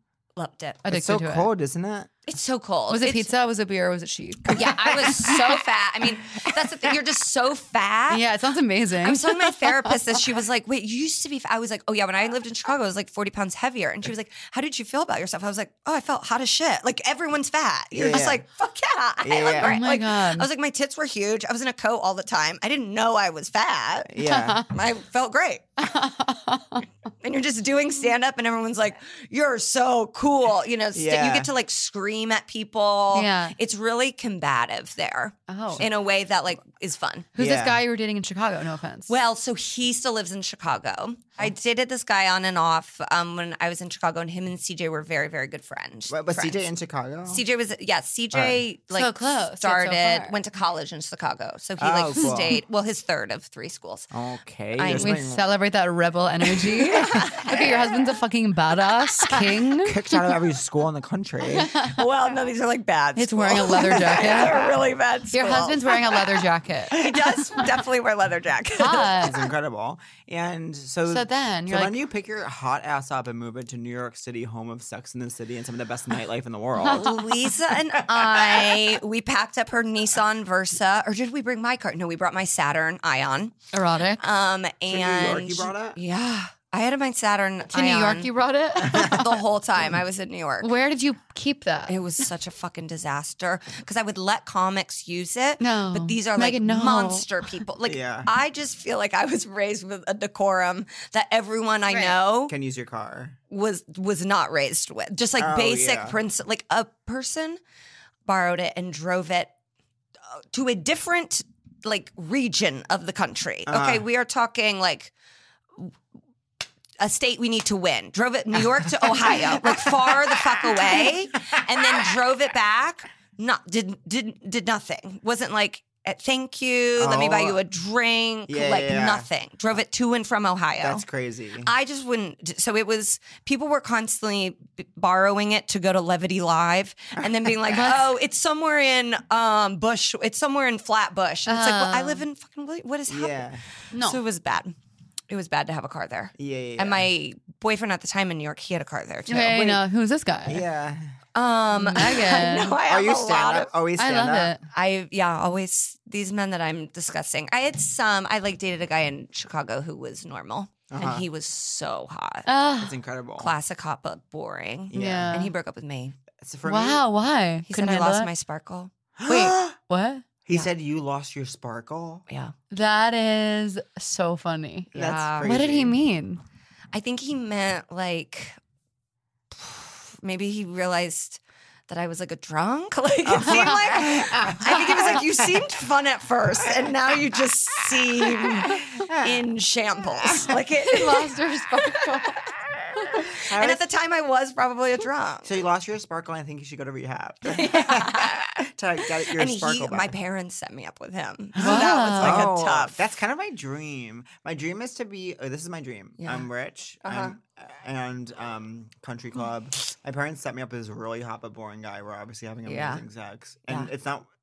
loved it. Addicted It's so to cold, is isn't it? It's so it. cold. Was it It's- pizza? Was it beer? Was it cheap? Yeah, I was so fat. I mean, that's the thing. You're just so fat. yeah, it sounds amazing. I was telling my therapist this. She was like, "Wait, you used to be." Fat. I was like, "Oh yeah." When I lived in Chicago, I was like forty pounds heavier, and she was like, "How did you feel about yourself?" I was like, "Oh, I felt hot as shit. Like everyone's fat. You're Yeah. just like, fuck yeah, I Yeah. look Oh great." my like, God. I was like, my tits were huge. I was in a coat all the time. I didn't know I was fat. Yeah. I felt great. and you're just doing stand up, and everyone's like, "You're so cool." You know, st- Yeah. you get to like scream at people. Yeah. it's really combative there oh, in a way that like is fun. who's Yeah. this guy you were dating in Chicago? No offense. Well, so he still lives in Chicago. I dated this guy on and off um, when I was in Chicago, and him and CJ were very, very good friends. But, but friends. CJ in Chicago? CJ was yeah. CJ Alright. like So close, yet so started far. went to college in Chicago, so he Oh, like cool. stayed. Well, his third of three schools. Okay. I- there's we something celebrate that rebel energy. okay, your husband's a fucking badass king. kicked out of every school in the country. well, no, these are like bad. He's wearing a leather jacket. They're really bad. Your husband's wearing a leather jacket. he does definitely wear leather jackets. Hot. It's incredible. And so, So then so you're when like, do you pick your hot ass up and move into New York City, home of Sex in the City and some of the best nightlife in the world? Louisa and I, we packed up her Nissan Versa, or did we bring my car? No, we brought my Saturn Ion. erotic. Um, New York and you brought it? Yeah, I had my Saturn to New York, Ion you brought it? the whole time I was in New York. Where did you keep that? It was such a fucking disaster because I would let comics use it. No. but these are Megan, like no. monster people. Like Yeah. I just feel like I was raised with a decorum that everyone I Right. know Can use your car. was was not raised with. Just like Oh, basic yeah. principle. Like a person borrowed it and drove it uh, to a different like region of the country. Okay, Uh-huh. we are talking like a state we need to win. Drove it New York to Ohio, like far the fuck away, and then drove it back. Not did did did nothing. Wasn't like. eh, Thank you. Let me buy Oh. you a drink. Yeah, like yeah, yeah. nothing. Drove it to and from Ohio. That's crazy. I just wouldn't. So it was people were constantly b- borrowing it to go to Levity Live, and then being like, "Oh, it's somewhere in um Bush. It's somewhere in Flatbush." And it's like, well, I Oh. live in fucking. Willi- What is happening? yeah. no. So it was bad. It was bad to have a car there. Yeah. Yeah. And my boyfriend at the time in New York, he had a car there too. hey, no, uh, who's this guy? yeah. Um, Megan. no, I Are have you a lot stand of up? Always I stand love up. it. I yeah, always these men that I'm discussing. I had some. I like dated a guy in Chicago who was normal, Uh-huh. and he was so hot. Ah, It's incredible. Classic hot, but boring. Yeah. yeah. And he broke up with me. It's for me- wow, why? He Couldn't said I handle lost it? my sparkle. Wait. What? He Yeah. said you lost your sparkle. Yeah. That is so funny. Yeah. That's crazy. What did he mean? I think he meant like maybe he realized that I was like a drunk. Like it seemed like I think it was like you seemed fun at first and now you just seem in shambles. Like it Lost her sparkle. I And at was- the time I was probably a drunk. So you lost your sparkle. and I think you should go to rehab to get your and sparkle he, back. my parents set me up with him. So that was like Oh, a tough. That's kind of my dream. My dream is to be. Oh, this is my dream. Yeah. I'm rich. Uh-huh. I'm, and um, country club. my parents set me up with this really hot but boring guy. We're obviously having amazing Yeah. sex, and Yeah. Hmm. it's not.